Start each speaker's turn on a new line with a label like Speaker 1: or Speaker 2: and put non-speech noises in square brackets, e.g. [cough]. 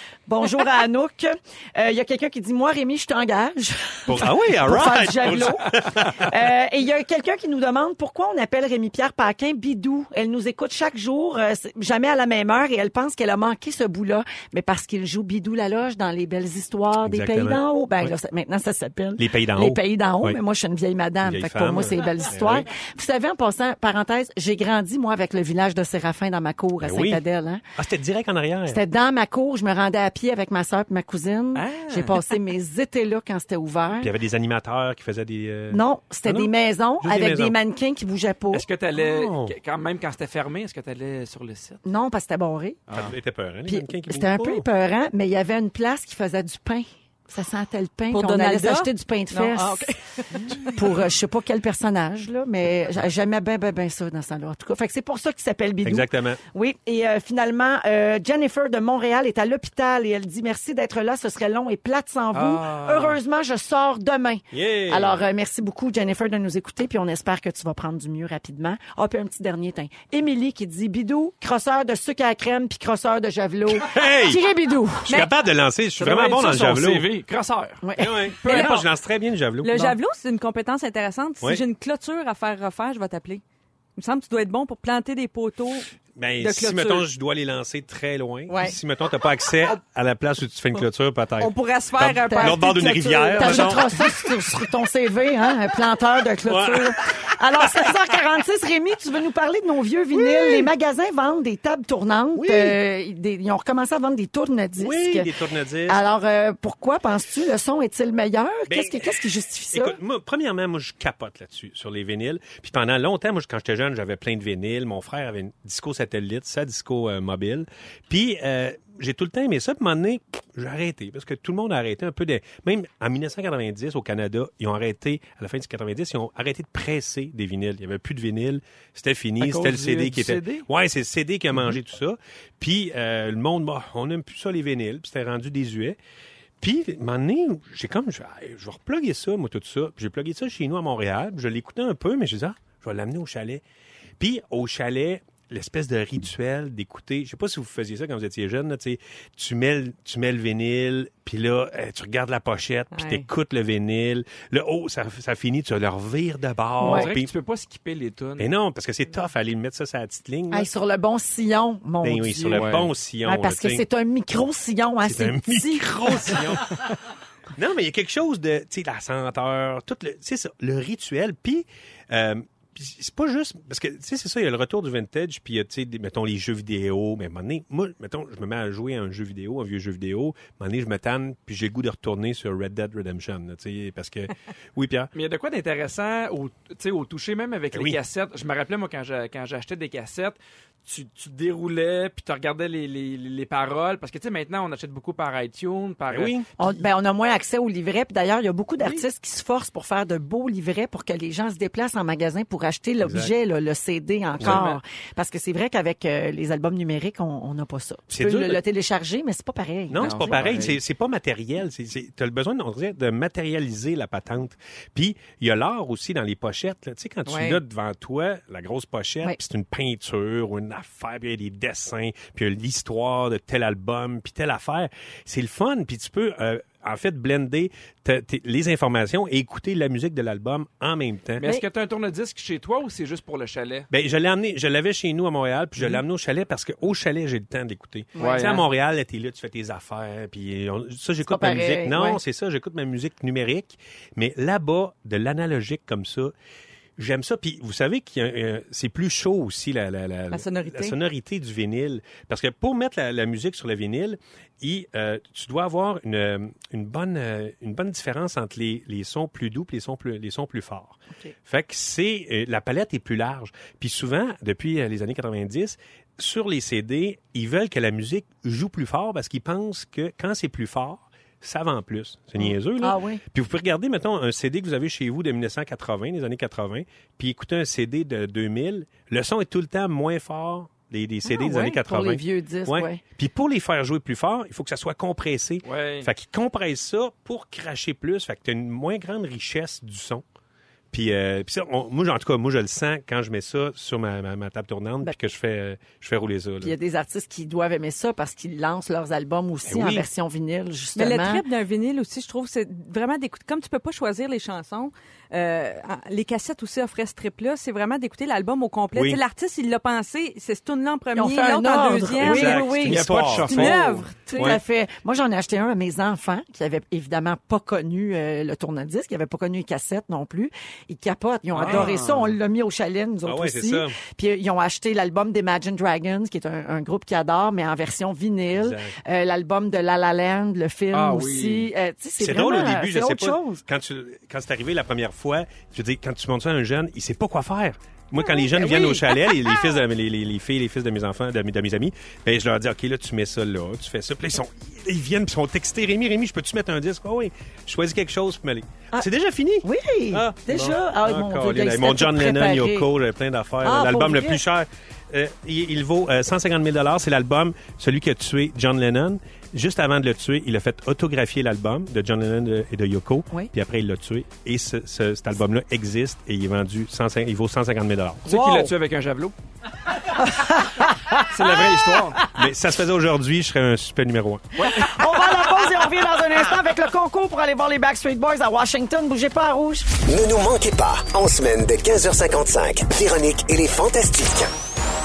Speaker 1: Bonjour à Anouk. Euh, Il y a quelqu'un qui dit moi Rémi, je t'engage
Speaker 2: Pour- Ah oui,
Speaker 1: [laughs]
Speaker 2: all
Speaker 1: pour faire
Speaker 2: right.
Speaker 1: du javelot. Euh, et il y a quelqu'un qui nous demande pourquoi on appelle Rémi-Pierre Paquin Bidou. Elle nous écoute chaque jour, euh, c'est- jamais à la même heure, et elle pense qu'elle a manqué ce bout-là. Mais parce qu'il joue Bidou la loge dans les belles histoires des
Speaker 2: Exactement.
Speaker 1: pays d'en haut. Ben,
Speaker 2: Oui.
Speaker 1: là, ça- maintenant, ça s'appelle...
Speaker 2: Les pays d'en
Speaker 1: Les
Speaker 2: haut.
Speaker 1: pays d'en haut,
Speaker 2: Oui.
Speaker 1: mais moi, je suis une vieille madame.
Speaker 2: Une vieille
Speaker 1: fait que pour
Speaker 2: femme.
Speaker 1: moi, c'est les belles
Speaker 2: Ben
Speaker 1: histoires.
Speaker 2: oui.
Speaker 1: Vous savez, en passant, parenthèse, j'ai grandi, moi, avec le village de Séraphin dans ma cour à
Speaker 2: Ben oui.
Speaker 1: Saint-Adèle. Hein?
Speaker 2: Ah, c'était direct en arrière.
Speaker 1: C'était dans ma cour, je me rendais à pied avec ma sœur et ma cousine. J'ai passé mes étés là quand c'était ouvert.
Speaker 2: Ah. Puis il y avait des animateurs qui faisaient des. euh,
Speaker 1: Non, c'était
Speaker 2: Ah non?
Speaker 1: des maisons
Speaker 2: Juste des
Speaker 1: avec des,
Speaker 2: maisons.
Speaker 1: mannequins qui bougeaient pas.
Speaker 3: Est-ce que t'allais,
Speaker 2: Oh.
Speaker 3: qu- quand même quand c'était fermé, est-ce que t'allais sur le site?
Speaker 1: Non, parce que c'était barré.
Speaker 2: Ça était peur, hein, les
Speaker 1: Puis
Speaker 2: mannequins qui
Speaker 1: c'était un
Speaker 2: bougent
Speaker 1: peu
Speaker 2: pas.
Speaker 1: épeurant, mais il y avait une place qui faisait du pain. Ça sentait le pain.
Speaker 4: Pour
Speaker 1: Pour on allait
Speaker 4: Donalda?
Speaker 1: s'acheter du pain de
Speaker 4: Non,
Speaker 1: fesses.
Speaker 4: ah,
Speaker 1: [laughs] pour euh, je sais pas quel personnage, là, mais j'a- j'aimais bien, bien, bien ça dans ce temps-là. En tout cas, fait que c'est pour ça qu'il s'appelle Bidou.
Speaker 2: Exactement.
Speaker 1: Oui, et euh, finalement, euh, Jennifer de Montréal est à l'hôpital et elle dit merci d'être là, ce serait long et plate sans vous.
Speaker 3: Ah.
Speaker 1: Heureusement, je sors demain.
Speaker 2: Yeah.
Speaker 1: Alors, euh, merci beaucoup, Jennifer, de nous écouter, puis on espère que tu vas prendre du mieux rapidement. Ah, puis un petit dernier teint. Émilie qui dit Bidou, crosseur de sucre à la crème, puis crosseur de javelot.
Speaker 2: Hey!
Speaker 1: Tirez Bidou.
Speaker 2: Je suis capable de lancer. Je suis vraiment bon dans le javelot.
Speaker 3: CV, crosseur.
Speaker 1: Ouais.
Speaker 2: Eh ouais. Peu
Speaker 4: Mais
Speaker 2: importe,
Speaker 4: non.
Speaker 2: je lance très bien le javelot.
Speaker 4: Le
Speaker 2: Bon.
Speaker 4: javelot, c'est une compétence intéressante. Si
Speaker 2: Oui.
Speaker 4: j'ai une clôture à faire refaire, je vais t'appeler. Il me semble que tu dois être bon pour planter des poteaux.
Speaker 2: Ben,
Speaker 4: de
Speaker 2: si,
Speaker 4: clôture.
Speaker 2: mettons, je dois les lancer très loin,
Speaker 4: Ouais.
Speaker 2: si, mettons, t'as pas accès à la place où tu fais une clôture, peut-être.
Speaker 4: On pourrait se faire
Speaker 2: Dans-
Speaker 4: un
Speaker 2: l'autre bord d'une rivière. mettons.
Speaker 1: T'ajouteras ça sur, sur ton CV, hein, un planteur de clôture. Alors, 16h46, Rémi, tu veux nous parler de nos vieux vinyles. Les magasins vendent des tables tournantes. Euh, des- ils ont recommencé à vendre des tourne-disques.
Speaker 2: Oui, des tourne-disques. Ben,
Speaker 1: Alors, euh, pourquoi penses-tu le son est-il meilleur? Qu'est-ce qui, qu'est-ce qui justifie ça?
Speaker 2: Écoute, moi, premièrement, moi, je capote là-dessus, sur les vinyles. Puis pendant longtemps, moi, je- quand j'étais jeune, j'avais plein de vinyles. Mon frère avait une disco satellite, sa disco euh, mobile. Puis euh, j'ai tout le temps aimé ça. Puis à un moment donné, j'ai arrêté, parce que tout le monde a arrêté un peu de... Même en 1990, au Canada, ils ont arrêté, à la fin du 90, ils ont arrêté de presser des vinyles. Il n'y avait plus de vinyles. C'était
Speaker 3: À
Speaker 2: fini.
Speaker 3: cause
Speaker 2: C'était le
Speaker 3: du-
Speaker 2: CD
Speaker 3: du
Speaker 2: qui était...
Speaker 3: CD?
Speaker 2: Ouais, c'est le CD
Speaker 3: Mm-hmm.
Speaker 2: qui a mangé tout ça. Puis euh, le monde, bah, on n'aime plus ça, les vinyles. Puis c'était rendu désuet. Puis, à un moment donné, j'ai comme, je, hey, je vais repluguer ça, moi, tout ça. Puis j'ai plugué ça chez nous à Montréal. Je l'écoutais un peu, mais je disais, ah, je vais l'amener au chalet. Puis, au chalet, l'espèce de rituel d'écouter, je sais pas si vous faisiez ça quand vous étiez jeune, là, tu sais, tu mets, le- tu mets le vinyle, puis là, euh, tu regardes la pochette, puis
Speaker 4: Ouais.
Speaker 2: t'écoutes le vinyle. Là, oh, ça, ça finit, tu le revires de bord.
Speaker 3: On dirait
Speaker 2: puis-
Speaker 3: que tu peux pas skipper les tonnes.
Speaker 2: mais non, parce que c'est tough aller mettre ça sur la petite ligne. là.
Speaker 1: Hey, sur le bon sillon, mon
Speaker 2: Ben
Speaker 1: Dieu.
Speaker 2: oui, sur le
Speaker 3: Ouais.
Speaker 2: bon sillon.
Speaker 1: Ouais,
Speaker 2: là,
Speaker 1: parce que
Speaker 2: tu sais.
Speaker 1: c'est un micro-sillon assez
Speaker 2: un
Speaker 1: petit.
Speaker 2: micro-sillon. non, mais il y a quelque chose de, tu sais, la senteur, tout le, tu sais, ça, le rituel, puis... euh, puis c'est pas juste parce que tu sais c'est ça il y a le retour du vintage puis il y a, tu sais des- mettons les jeux vidéo mais à un moment donné, moi mettons je me mets à jouer à un jeu vidéo un vieux jeu vidéo à un moment donné je me tanne puis j'ai le goût de retourner sur Red Dead Redemption là, tu sais parce que [laughs] oui Pierre
Speaker 3: Mais il y a de quoi d'intéressant au, tu sais, au toucher, même avec
Speaker 2: Ben
Speaker 3: les
Speaker 2: oui.
Speaker 3: cassettes. Je me rappelais, moi, quand j'a- quand j'achetais des cassettes, tu, tu déroulais, puis tu regardais les, les, les paroles. Parce que, tu sais, maintenant, on achète beaucoup par iTunes, par... euh,
Speaker 2: Ben oui
Speaker 1: On, ben, on a moins accès aux livrets. Puis d'ailleurs, il y a beaucoup d'artistes qui se forcent pour faire de beaux livrets pour que les gens se déplacent en magasin pour acheter l'objet, là, le CD encore.
Speaker 3: Absolument.
Speaker 1: Parce que c'est vrai qu'avec euh, les albums numériques, on on n'a pas ça. Tu
Speaker 2: C'est
Speaker 1: peux
Speaker 2: dur
Speaker 1: le,
Speaker 2: de-
Speaker 1: le télécharger, mais c'est pas pareil.
Speaker 2: Non, c'est pas
Speaker 3: c'est
Speaker 2: pareil.
Speaker 3: pareil.
Speaker 2: C'est- C'est pas matériel. Tu as le besoin, on dirait, de matérialiser la patente. Puis, il y a l'art aussi dans les pochettes. là. Tu sais, quand tu
Speaker 4: Ouais.
Speaker 2: l'as devant toi, la grosse pochette,
Speaker 1: Ouais.
Speaker 2: puis c'est une peinture ou une affaire, puis il y a des dessins, puis il y a l'histoire de tel album, puis telle affaire. C'est le fun. Puis tu peux... euh, en fait, blender ta- tes- les informations et écouter la musique de l'album en même temps.
Speaker 3: Mais est-ce que tu as un tourne-disque chez toi ou c'est juste pour le chalet?
Speaker 2: Ben, je l'ai amené, je l'avais chez nous à Montréal, puis je l'ai amené au chalet parce qu'au chalet, j'ai le temps de l'écouter.
Speaker 3: Ouais,
Speaker 2: tu sais, à
Speaker 3: hein.
Speaker 2: Montréal, là, t'es là, tu fais tes affaires, puis on- ça, j'écoute
Speaker 1: pas
Speaker 2: ma
Speaker 1: pareil,
Speaker 2: musique. Non,
Speaker 1: ouais.
Speaker 2: c'est ça, j'écoute ma musique numérique. Mais là-bas, de l'analogique comme ça, j'aime ça. Puis vous savez que euh, c'est plus chaud aussi, la, la, la,
Speaker 4: La sonorité.
Speaker 2: la sonorité du vinyle. Parce que pour mettre la, la musique sur le vinyle, il, euh, tu dois avoir une, euh, une, bonne, euh, une bonne différence entre les, les sons plus doux et les sons plus, les sons plus forts. Fait que c'est euh, la palette est plus large. Puis souvent, depuis euh, les années 90, sur les CD, ils veulent que la musique joue plus fort parce qu'ils pensent que quand c'est plus fort, ça vend plus. C'est niaiseux, là.
Speaker 1: Ah oui.
Speaker 2: Puis vous pouvez regarder, mettons, un CD que vous avez chez vous de 1980, des années 80, puis écouter un CD de 2000. Le son est tout le temps moins fort des, des CD
Speaker 1: Ah
Speaker 2: des
Speaker 1: ouais,
Speaker 2: années
Speaker 1: pour
Speaker 2: 80.
Speaker 1: les vieux disques, ouais.
Speaker 2: Puis pour les faire jouer plus fort, il faut que ça soit compressé.
Speaker 3: Ouais.
Speaker 2: Fait qu'ils compressent ça pour cracher plus. Fait que t'as une moins grande richesse du son. Puis, euh, puis ça, on- moi, en tout cas, moi, je le sens quand je mets ça sur ma, ma- ma table tournante
Speaker 1: Ben-
Speaker 2: puis que je fais, euh, je fais rouler ça. là.
Speaker 1: Puis il y a des artistes qui doivent aimer ça parce qu'ils lancent leurs albums aussi
Speaker 2: Ben oui.
Speaker 1: en version vinyle, justement.
Speaker 4: Mais le trip d'un vinyle aussi, je trouve, c'est vraiment d'écouter. Comme tu peux pas choisir les chansons, euh, en- les cassettes aussi offraient ce trip-là. C'est vraiment d'écouter l'album au complet.
Speaker 2: Oui.
Speaker 4: Tu sais, L'artiste, il l'a pensé. C'est ce tune-là en
Speaker 1: Ils ont
Speaker 4: premier,
Speaker 1: fait un
Speaker 4: l'autre en
Speaker 1: ordre.
Speaker 4: deuxième.
Speaker 1: Oui,
Speaker 2: Exact.
Speaker 1: oui, oui.
Speaker 2: C'est
Speaker 3: Il y a
Speaker 2: histoire.
Speaker 3: pas de
Speaker 4: C'est
Speaker 3: shuffle.
Speaker 4: une œuvre. tu sais.
Speaker 1: Tout à fait. Moi, j'en ai acheté un à mes enfants qui avaient évidemment pas connu euh, le tourne-disque, qui n'avaient pas connu les cassettes non plus. Ils capotent. Ils ont adoré ça. On l'a mis au chalet, nous autres
Speaker 2: Ah. ouais, c'est
Speaker 1: aussi.
Speaker 2: ça.
Speaker 1: Puis euh, ils ont acheté l'album d'Imagine Dragons, qui est un, un groupe qui adore, mais en version vinyle.
Speaker 2: Exact.
Speaker 1: Euh, l'album de La La Land, le film
Speaker 3: Ah oui.
Speaker 1: aussi. Euh, tu sais, c'est
Speaker 2: C'est
Speaker 1: vraiment
Speaker 2: drôle au début, je
Speaker 1: c'est
Speaker 2: sais
Speaker 1: autre
Speaker 2: pas.
Speaker 1: chose.
Speaker 2: Quand tu quand c'est arrivé la première fois, je veux dire, quand tu montes ça à un jeune, il sait pas quoi faire. Moi,
Speaker 1: Ah,
Speaker 2: quand les
Speaker 1: ben
Speaker 2: jeunes viennent au chalet, les,
Speaker 1: [laughs]
Speaker 2: les fils de, les, les- les filles, les fils de mes enfants, de, mes- de mes amis, ben, je leur dis, OK, là, tu mets ça là, tu fais ça. Puis là, ils, sont, ils viennent, puis ils sont textés. Rémi, Rémi, je peux-tu mettre un disque? Ah oui, je choisis quelque chose, puis me les- C'est déjà fini?
Speaker 1: Oui,
Speaker 2: Ah,
Speaker 1: déjà.
Speaker 2: bon.
Speaker 1: Ah,
Speaker 2: Ah,
Speaker 1: mon, Dieu, gars,
Speaker 2: Colin,
Speaker 1: il
Speaker 2: hey,
Speaker 1: s'était
Speaker 2: mon
Speaker 1: tout
Speaker 2: John Lennon,
Speaker 1: préparé.
Speaker 2: Yoko, là, euh, plein d'affaires.
Speaker 1: Ah,
Speaker 2: là. l'album
Speaker 1: pour
Speaker 2: le
Speaker 1: vrai?
Speaker 2: plus cher, euh, il, il vaut euh, 150 000 C'est l'album, celui qui a tué John Lennon. Juste avant de le tuer, il a fait autographier l'album de John Lennon de- et de Yoko.
Speaker 1: Oui.
Speaker 2: Puis après, il l'a tué. Et ce- ce- cet album-là existe et il est vendu 150 il vaut 150 000
Speaker 3: Tu sais qui l'a tué avec un [laughs] javelot? c'est la vraie histoire.
Speaker 1: Ah.
Speaker 2: Mais si ça se faisait aujourd'hui, je serais un suspect numéro un.
Speaker 1: On va à la pause et on revient dans un instant avec le concours pour aller voir les Backstreet Boys à Washington. Bougez pas à rouge.
Speaker 5: Ne nous manquez pas, en semaine de 15h55, Véronique et les Fantastiques.